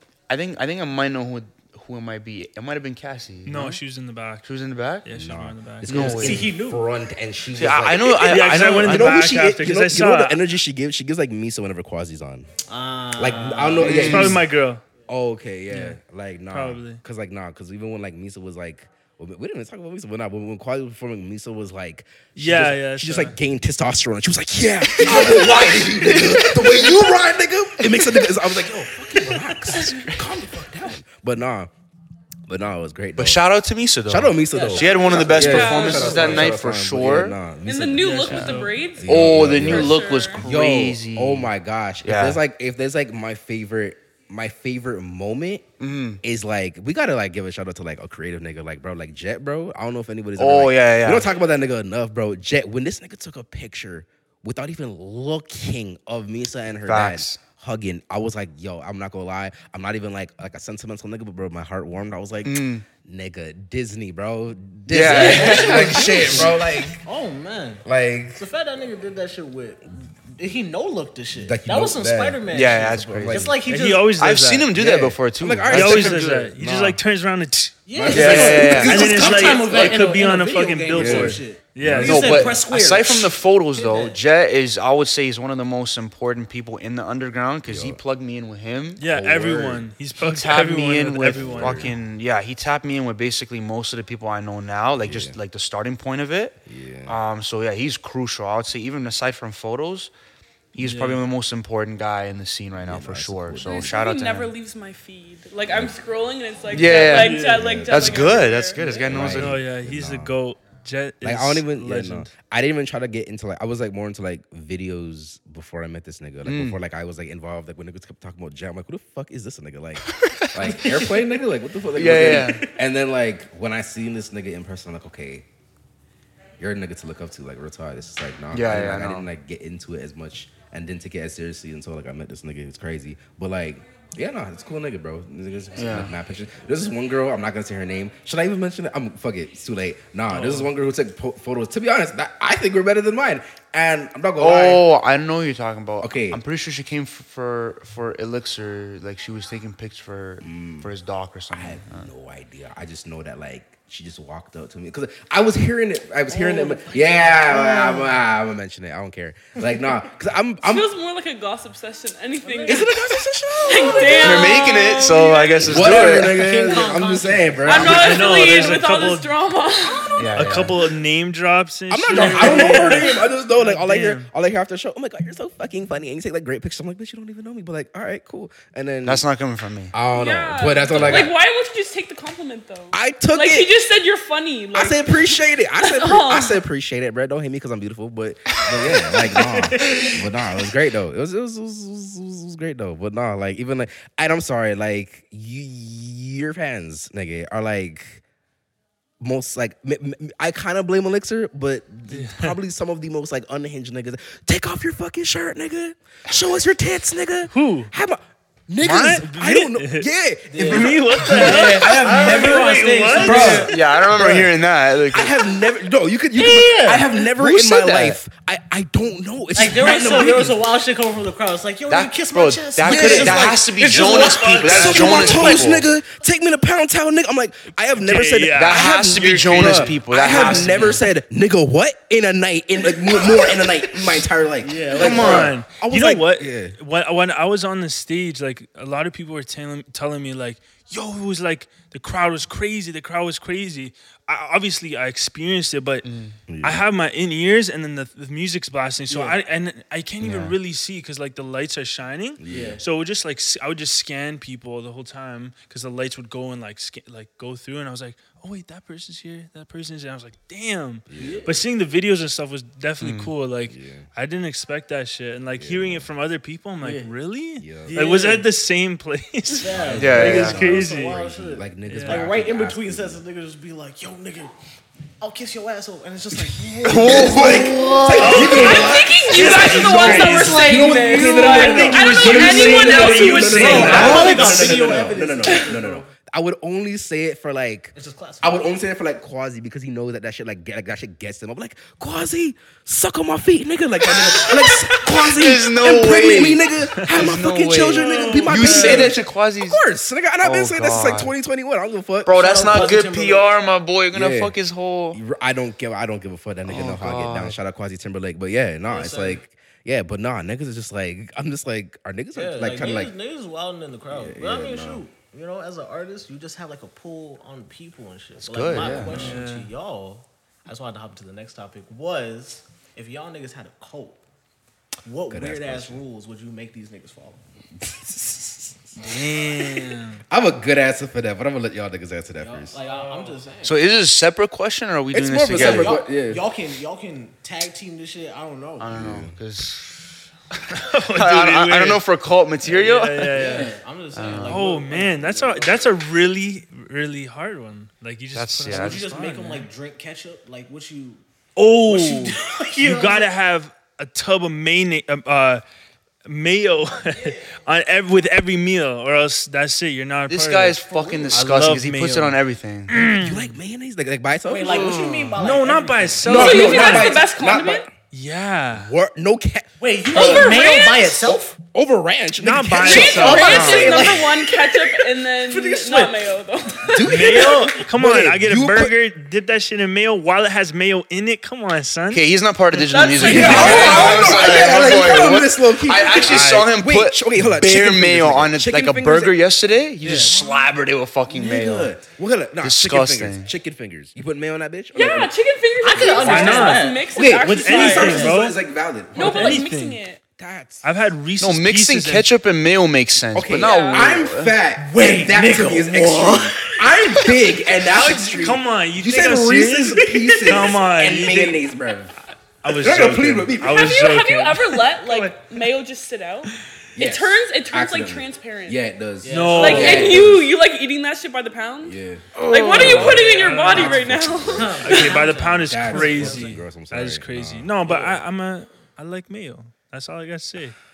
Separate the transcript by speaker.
Speaker 1: I think I think I might know who who it might be. It might have been Cassie.
Speaker 2: No, she was in the back.
Speaker 1: she was in the back.
Speaker 2: Yeah, she was in the back.
Speaker 3: This
Speaker 1: No
Speaker 3: girl's
Speaker 1: way.
Speaker 3: in
Speaker 1: See,
Speaker 4: he knew.
Speaker 3: front, and she. was
Speaker 1: Yeah, I, I
Speaker 3: like-
Speaker 1: know. I,
Speaker 2: Yeah,
Speaker 1: I
Speaker 2: 'cause
Speaker 1: know.
Speaker 2: I went in
Speaker 1: I
Speaker 2: the
Speaker 1: know
Speaker 3: You know who
Speaker 2: back
Speaker 3: she
Speaker 2: after,
Speaker 3: is? You
Speaker 2: 'cause
Speaker 3: know,
Speaker 2: I
Speaker 3: you know
Speaker 2: saw-
Speaker 3: the energy she gives? She gives like miso whenever Quasi's on.
Speaker 4: ah,
Speaker 3: Like I don't know. Yeah,
Speaker 2: It's probably my girl.
Speaker 3: Oh, okay, yeah. Like nah,
Speaker 2: Probably.
Speaker 3: Cause like nah, cause even when like Misa was like. well, We didn't even talk about Misa, but nah, but when Quasi was performing, Misa was like, she
Speaker 2: Yeah,
Speaker 3: just,
Speaker 2: yeah,
Speaker 3: she just
Speaker 2: sure.
Speaker 3: like gained testosterone. and She was like, yeah, I will ride you, nigga. The way you ride, nigga, it makes a nigga. I was like, yo, fucking relax, calm the fuck down. But nah, but nah, it was great.
Speaker 1: But
Speaker 3: though.
Speaker 1: shout out to Misa though.
Speaker 3: shout out Misa though.
Speaker 1: She had one of the best
Speaker 3: Yeah,
Speaker 1: performances
Speaker 3: shout out,
Speaker 1: that
Speaker 3: shout
Speaker 1: night
Speaker 3: out,
Speaker 1: for
Speaker 3: shout out,
Speaker 1: sure.
Speaker 3: but yeah, nah,
Speaker 5: And
Speaker 3: Misa
Speaker 5: the new look with the braids.
Speaker 1: Oh,
Speaker 3: Yeah,
Speaker 1: the
Speaker 3: yeah,
Speaker 1: new
Speaker 5: yeah.
Speaker 1: look was
Speaker 5: Yo,
Speaker 3: Yo,
Speaker 1: crazy.
Speaker 3: oh my gosh.
Speaker 1: Yeah.
Speaker 3: If there's like if there's like my favorite my favorite moment
Speaker 1: Mm-hmm.
Speaker 3: is like we gotta like give a shout out to like a creative nigga like bro like Jet bro. I don't know if anybody's ever,
Speaker 1: Oh,
Speaker 3: like-
Speaker 1: yeah, yeah.
Speaker 3: We don't talk about that nigga enough, bro. Jet when this nigga took a picture without even looking of Misa and her
Speaker 1: Facts.
Speaker 3: dad hugging, I was like, yo, I'm not gonna lie, I'm not even like like a sentimental nigga, but bro, my heart warmed. I was like,
Speaker 1: Mm.
Speaker 3: nigga, Disney, bro, Disney,
Speaker 1: Yeah.
Speaker 3: like shit, bro, like
Speaker 4: oh man,
Speaker 3: like
Speaker 4: the fact that nigga did that shit with, he no looked the shit.
Speaker 3: Like, he
Speaker 4: that was some
Speaker 3: no- yeah.
Speaker 4: Spider Man.
Speaker 1: Yeah, that's crazy.
Speaker 4: It's like he
Speaker 2: And
Speaker 4: just
Speaker 2: he always. Does
Speaker 1: I've
Speaker 2: that.
Speaker 1: seen him do
Speaker 3: Yeah.
Speaker 1: that before too.
Speaker 3: I'm like, all
Speaker 1: I've
Speaker 3: right,
Speaker 2: He
Speaker 1: seen
Speaker 2: always
Speaker 1: him
Speaker 2: does
Speaker 1: do
Speaker 2: that. He just
Speaker 1: Nah.
Speaker 2: like turns around and. tch-
Speaker 4: yeah, it's
Speaker 3: Yeah,
Speaker 4: like-
Speaker 3: yeah,
Speaker 2: yeah, yeah.
Speaker 4: it's
Speaker 2: And then
Speaker 4: just
Speaker 2: it's like-
Speaker 4: sometime
Speaker 2: it
Speaker 4: of that
Speaker 2: could
Speaker 4: in a-
Speaker 2: be
Speaker 4: in a
Speaker 2: on a
Speaker 4: video
Speaker 2: fucking
Speaker 4: game
Speaker 2: billboard.
Speaker 4: or some
Speaker 2: Yeah.
Speaker 4: shit.
Speaker 2: Yeah.
Speaker 4: You
Speaker 2: No,
Speaker 4: said
Speaker 1: but
Speaker 4: press square.
Speaker 1: aside from the photos
Speaker 4: Did
Speaker 1: though,
Speaker 4: that.
Speaker 1: Jet is I would say he's one of the most important people in the underground because he plugged me in with him.
Speaker 2: Yeah, everyone. He's
Speaker 1: he
Speaker 2: fucked
Speaker 1: tapped
Speaker 2: everyone
Speaker 1: me in
Speaker 2: with
Speaker 1: with
Speaker 2: everyone.
Speaker 1: fucking yeah. He tapped me in with basically most of the people I know now, like just like the starting point of it.
Speaker 3: Yeah.
Speaker 1: Um. So yeah, he's crucial. I would say even aside from photos, He's probably the most important guy in the scene right now for sure. So
Speaker 5: There's
Speaker 1: shout out
Speaker 5: something
Speaker 1: to
Speaker 5: never
Speaker 1: him.
Speaker 5: leaves my feed. Like I'm scrolling and it's like
Speaker 1: Yeah.
Speaker 5: Jet Lag, Jet Lag, Jet
Speaker 1: That's
Speaker 5: Lag everywhere.
Speaker 1: good. That's good. This guy knows
Speaker 3: Right.
Speaker 1: it.
Speaker 2: Oh yeah, he's the goat. Jet is
Speaker 3: Like I don't even yeah, no.
Speaker 2: legend.
Speaker 3: I didn't even try to get into like I was like more into like videos before I met this nigga. Like
Speaker 1: Mm.
Speaker 3: before like I was like involved, like when niggas kept talking about jam, like who the fuck is this nigga? Like like airplane nigga? Like what the fuck? Like,
Speaker 1: Yeah,
Speaker 3: okay.
Speaker 1: yeah, yeah.
Speaker 3: And then like when I seen this nigga in person, I'm like, okay, you're a nigga to look up to, like retard. It's just like nah,
Speaker 1: Yeah,
Speaker 3: I, didn't,
Speaker 1: yeah,
Speaker 3: like, I
Speaker 1: no.
Speaker 3: didn't like get into it as much and didn't take it as seriously until like I met this nigga. It's crazy. But like yeah, no, it's a cool nigga, bro. Niggas-
Speaker 1: Yeah.
Speaker 3: mad pictures. There's this one girl. I'm not gonna say her name. Should I even mention it? I'm fuck it. It's too late. Nah, there's
Speaker 1: Oh.
Speaker 3: this one girl who took po- photos. To be honest, that, I think we're better than mine, and I'm not gonna lie.
Speaker 1: Oh, I know who you're talking about.
Speaker 3: Okay.
Speaker 1: I'm pretty sure she came f- for for Elixir. Like she was taking pics for for his doc or
Speaker 3: I
Speaker 1: something.
Speaker 3: have no idea. I just know that like she just walked up to me because I was hearing it. I was hearing
Speaker 1: Oh.
Speaker 3: it. but- Yeah, I'm, I'm, I'm gonna mention it. I don't care. Like nah, because I'm.
Speaker 5: It
Speaker 3: I'm
Speaker 5: feels more like a gossip session. Anything.
Speaker 3: is it a conversation show?
Speaker 5: like, damn.
Speaker 1: They're making it, so I guess it's
Speaker 3: Whatever,
Speaker 1: good.
Speaker 3: nigga. I'm just saying, bro.
Speaker 5: I'm not
Speaker 2: I know,
Speaker 5: affiliated
Speaker 2: there's a
Speaker 5: with all this
Speaker 2: couple-
Speaker 5: drama.
Speaker 1: Yeah,
Speaker 2: A
Speaker 1: yeah.
Speaker 2: couple of name drops and
Speaker 3: I'm not.
Speaker 2: shit.
Speaker 3: Gonna, I don't know her name. I just know like all I hear,
Speaker 2: Damn.
Speaker 3: all I hear after the show. Oh my god, you're so fucking funny, and you take like great pictures. I'm like, bitch, you don't even know me, but like, all right, cool. And then
Speaker 1: That's not coming from me.
Speaker 3: I don't
Speaker 5: Yeah.
Speaker 3: know, but that's all I got.
Speaker 5: Like, why would you just take the compliment though?
Speaker 3: I took
Speaker 5: like she
Speaker 3: it.
Speaker 5: just said you're funny. Like,
Speaker 3: I said appreciate it. I said
Speaker 5: That's
Speaker 3: pre-
Speaker 5: all.
Speaker 3: I said appreciate it, bro. Don't hate me because I'm beautiful, but, but yeah, like nah, but nah, it was great though. It was it was, it was, it was, it was great though, but nah, like even like and I'm sorry, like you, your fans, nigga, are like most like m- m- I kind of blame Elixir, but th- probably some of the most like unhinged niggas. Take off your fucking shirt, nigga. Show us your tits, nigga.
Speaker 2: Who?
Speaker 3: Have a- niggas? I don't know. Yeah, if you
Speaker 2: Me? What the hell?
Speaker 4: I have never on stage.
Speaker 2: what?
Speaker 3: bro.
Speaker 1: Yeah, I don't remember hearing that. Like,
Speaker 3: I have never. No, you could. You could
Speaker 4: Yeah.
Speaker 3: I have never
Speaker 1: Who
Speaker 3: in my
Speaker 1: said that?
Speaker 3: life. I, I don't know. It's
Speaker 4: Like there was
Speaker 3: random
Speaker 4: some, there was
Speaker 3: reading.
Speaker 4: a wild shit coming from the crowd. It's like, yo, you
Speaker 1: that,
Speaker 4: kiss
Speaker 1: bro,
Speaker 4: my
Speaker 1: that,
Speaker 4: chest.
Speaker 3: Yeah,
Speaker 1: could
Speaker 3: it's
Speaker 1: that
Speaker 3: like-
Speaker 1: has to be
Speaker 2: it's just
Speaker 1: Jonas
Speaker 2: like-
Speaker 1: people. That's
Speaker 2: Suck
Speaker 3: Suck on my
Speaker 1: Jonas
Speaker 3: toes,
Speaker 1: people.
Speaker 3: nigga. Take me to Pound Town, nigga. I'm like, I have never said
Speaker 2: yeah.
Speaker 3: that.
Speaker 1: That
Speaker 3: I have
Speaker 1: has to be Jonas people.
Speaker 3: I
Speaker 1: That has
Speaker 3: have
Speaker 1: to
Speaker 3: never
Speaker 1: be.
Speaker 3: said nigga what in a night in like more, more in a night in my entire life. Yeah,
Speaker 2: Come on.
Speaker 3: I was
Speaker 2: you know
Speaker 3: like-
Speaker 2: what?
Speaker 3: Yeah.
Speaker 2: When, when I was on the stage, like a lot of people were telling telling me like, yo, it was like the crowd was crazy. The crowd was crazy. I, obviously, I experienced it, but
Speaker 3: Mm.
Speaker 2: I have my in ears, and then the, the music's blasting, so I and I can't even really see because like the lights are shining. Yeah. So it would just like s- I would just scan people the whole time because the lights would go and like sca- like go through, and I was like. Oh wait, that person's here. That person's here. I was like, damn. But seeing the videos and stuff was definitely
Speaker 1: Mm.
Speaker 2: cool. Like, I didn't expect that shit, and like hearing it from other people, I'm like,
Speaker 4: Yeah.
Speaker 2: really?
Speaker 4: Yeah.
Speaker 2: Like, was that the same place?
Speaker 4: Yeah,
Speaker 1: Yeah, yeah,
Speaker 4: Niggas
Speaker 1: yeah.
Speaker 2: Crazy.
Speaker 4: wild shit.
Speaker 3: Like niggas,
Speaker 4: Like right in between sets, the niggas just be like, "Yo, nigga, I'll kiss your asshole," and it's just like,
Speaker 5: I'm thinking you guys are the ones that were saying this. I, think I don't know anyone else who was saying that.
Speaker 4: I
Speaker 3: No,
Speaker 4: only
Speaker 3: no,
Speaker 4: got video
Speaker 3: no, no, no, no, no, no,
Speaker 4: evidence.
Speaker 3: no, no, no, no. I would only say it for like.
Speaker 4: It's just classified.
Speaker 3: I would only say it for like Quasi because he knows that that shit like, get, like that shit gets him. I'm like Quasi, suck on my feet, nigga. Like, I'm like Quasi,
Speaker 1: There's no
Speaker 3: impregnate
Speaker 1: way.
Speaker 3: me, nigga. Have my fucking
Speaker 1: way.
Speaker 3: children, nigga. Be my
Speaker 1: You
Speaker 3: baby,
Speaker 1: say
Speaker 3: nigga.
Speaker 1: that to Quasi,
Speaker 3: Of course, nigga. And I've been
Speaker 1: Oh,
Speaker 3: saying that since like
Speaker 1: God.
Speaker 3: 2021. I don't give a fuck,
Speaker 1: bro. That's not good
Speaker 4: Justin
Speaker 1: PR, my boy. You're gonna
Speaker 3: Yeah.
Speaker 1: fuck his whole.
Speaker 3: I don't give. I don't give a fuck. That
Speaker 1: Oh,
Speaker 3: nigga know how I get down. Shout out Quasi Timberlake. But yeah, nah, it's
Speaker 4: sir.
Speaker 3: like. Yeah, but nah, niggas is just like I'm just like are niggas
Speaker 4: Yeah,
Speaker 3: like, kind of like
Speaker 4: niggas, niggas wilding in the crowd. but I mean, shoot, you know, as an artist, you just have like a pull on people and shit. So, like,
Speaker 1: good,
Speaker 4: my
Speaker 1: yeah.
Speaker 4: question to y'all, that's why I had to hop into the next topic was if y'all niggas had a cult, what
Speaker 3: Good ass
Speaker 4: weird ass rules would you make these niggas follow?
Speaker 3: I'm a good answer for that, but I'm gonna let y'all niggas answer that
Speaker 4: Y'all-
Speaker 3: first.
Speaker 4: like, I, I'm just saying.
Speaker 1: So is it a separate question, or are we
Speaker 3: It's
Speaker 1: doing
Speaker 3: more
Speaker 1: this
Speaker 3: of a
Speaker 1: together?
Speaker 3: separate-
Speaker 4: y'all,
Speaker 3: but- yeah.
Speaker 4: y'all can y'all can tag team this shit. I don't know.
Speaker 1: I don't know, 'cause-
Speaker 2: Dude,
Speaker 1: I, I- I
Speaker 2: weird.
Speaker 1: don't know for cult material.
Speaker 2: Yeah, yeah, yeah.
Speaker 4: I'm just saying. like,
Speaker 2: Oh
Speaker 4: what-
Speaker 2: man, that's a that's a really really hard one. Like you just
Speaker 1: That's-
Speaker 2: put
Speaker 1: yeah,
Speaker 2: us-
Speaker 4: Would
Speaker 1: that's-
Speaker 4: you just
Speaker 2: fine,
Speaker 4: make them
Speaker 2: man.
Speaker 4: like drink ketchup? Like what you?
Speaker 2: oh
Speaker 4: you do- you
Speaker 2: you
Speaker 4: know?
Speaker 2: gotta have a tub of mayonnaise. um, Uh, Mayo on every, with every meal, or else that's it. You're not. A
Speaker 1: This
Speaker 2: part
Speaker 1: guy
Speaker 2: of
Speaker 1: is
Speaker 2: it.
Speaker 1: fucking disgusting
Speaker 2: love
Speaker 1: because he puts it
Speaker 2: mayo.
Speaker 1: on everything.
Speaker 3: You like mayonnaise? Like like by itself?
Speaker 4: Wait, like what you mean by like,
Speaker 2: no, not
Speaker 4: every-
Speaker 2: by itself.
Speaker 5: So you
Speaker 3: no,
Speaker 5: think
Speaker 3: not
Speaker 5: that's
Speaker 3: by-
Speaker 5: the best
Speaker 3: not by-
Speaker 5: condiment?
Speaker 2: Yeah,
Speaker 3: Wor- no cat
Speaker 4: Wait, you
Speaker 5: Over
Speaker 4: like mayo
Speaker 5: ranch?
Speaker 4: by itself?
Speaker 3: over ranch.
Speaker 2: Not
Speaker 3: nigga,
Speaker 2: by
Speaker 3: ketchup.
Speaker 2: itself.
Speaker 3: I'm about to
Speaker 5: Ranch
Speaker 3: say,
Speaker 5: is
Speaker 3: like,
Speaker 5: number one ketchup, and then not mayo though.
Speaker 2: mayo. Come on,
Speaker 3: Wait,
Speaker 2: I get
Speaker 3: you
Speaker 2: a
Speaker 3: put-
Speaker 2: burger, dip that shit in mayo while it has mayo in it. Come on, son.
Speaker 1: Okay, he's not part of digital
Speaker 5: That's
Speaker 1: music.
Speaker 5: like- Yeah,
Speaker 3: I don't know, I
Speaker 1: Yeah,
Speaker 3: don't know,
Speaker 1: my
Speaker 3: like,
Speaker 1: boy,
Speaker 3: you know
Speaker 1: what-
Speaker 3: this low key.
Speaker 1: I actually saw him
Speaker 3: Wait,
Speaker 1: put
Speaker 3: sh- okay, hold on,
Speaker 1: bare
Speaker 3: chicken fingers,
Speaker 1: mayo
Speaker 3: nigga.
Speaker 1: on a,
Speaker 3: Chicken
Speaker 1: like a
Speaker 3: fingers,
Speaker 1: burger
Speaker 3: nigga.
Speaker 1: yesterday. You just slathered it with fucking mayo.
Speaker 3: Nigga, What kind of nah, chicken
Speaker 1: Disgusting.
Speaker 3: fingers? Chicken fingers. You put mayo on that bitch? Or like-
Speaker 5: Yeah, chicken fingers. I
Speaker 4: could
Speaker 5: could
Speaker 4: understand
Speaker 2: that.
Speaker 5: understand mix is
Speaker 3: Wait,
Speaker 5: actually
Speaker 2: with
Speaker 5: fire.
Speaker 2: anything,
Speaker 3: It's
Speaker 2: bro.
Speaker 3: like valid.
Speaker 5: No, but like
Speaker 2: anything.
Speaker 5: mixing it.
Speaker 3: That's
Speaker 2: I've had recent
Speaker 1: No, mixing ketchup and mayo makes sense.
Speaker 3: okay.
Speaker 1: but not
Speaker 3: I'm fat. Wait, that to me is extreme. I'm big, and now it's extreme.
Speaker 2: Come on, you,
Speaker 3: You
Speaker 2: think
Speaker 3: said
Speaker 2: I'm serious?
Speaker 3: Reese's pieces
Speaker 2: Come on,
Speaker 3: and
Speaker 2: you did-
Speaker 3: mayonnaise, bro.
Speaker 2: I was
Speaker 3: You're not gonna plead
Speaker 2: joking.
Speaker 3: with me.
Speaker 2: I
Speaker 5: Have
Speaker 2: was
Speaker 5: you, have
Speaker 2: joking.
Speaker 5: you ever let like mayo just sit out?
Speaker 3: Yes.
Speaker 5: It turns it turns like
Speaker 3: Accidentally.
Speaker 5: transparent.
Speaker 3: Yeah, it does.
Speaker 2: No.
Speaker 5: Like
Speaker 3: Yeah.
Speaker 5: and you you like eating that shit by the pound?
Speaker 3: Yeah.
Speaker 5: Like what are you putting in your body right now?
Speaker 2: okay, by the pound is
Speaker 3: That's
Speaker 2: crazy.
Speaker 3: fucking gross, I'm
Speaker 2: That is
Speaker 3: sorry.
Speaker 2: crazy. No, but I, I'm a I like mayo. That's all I gotta say.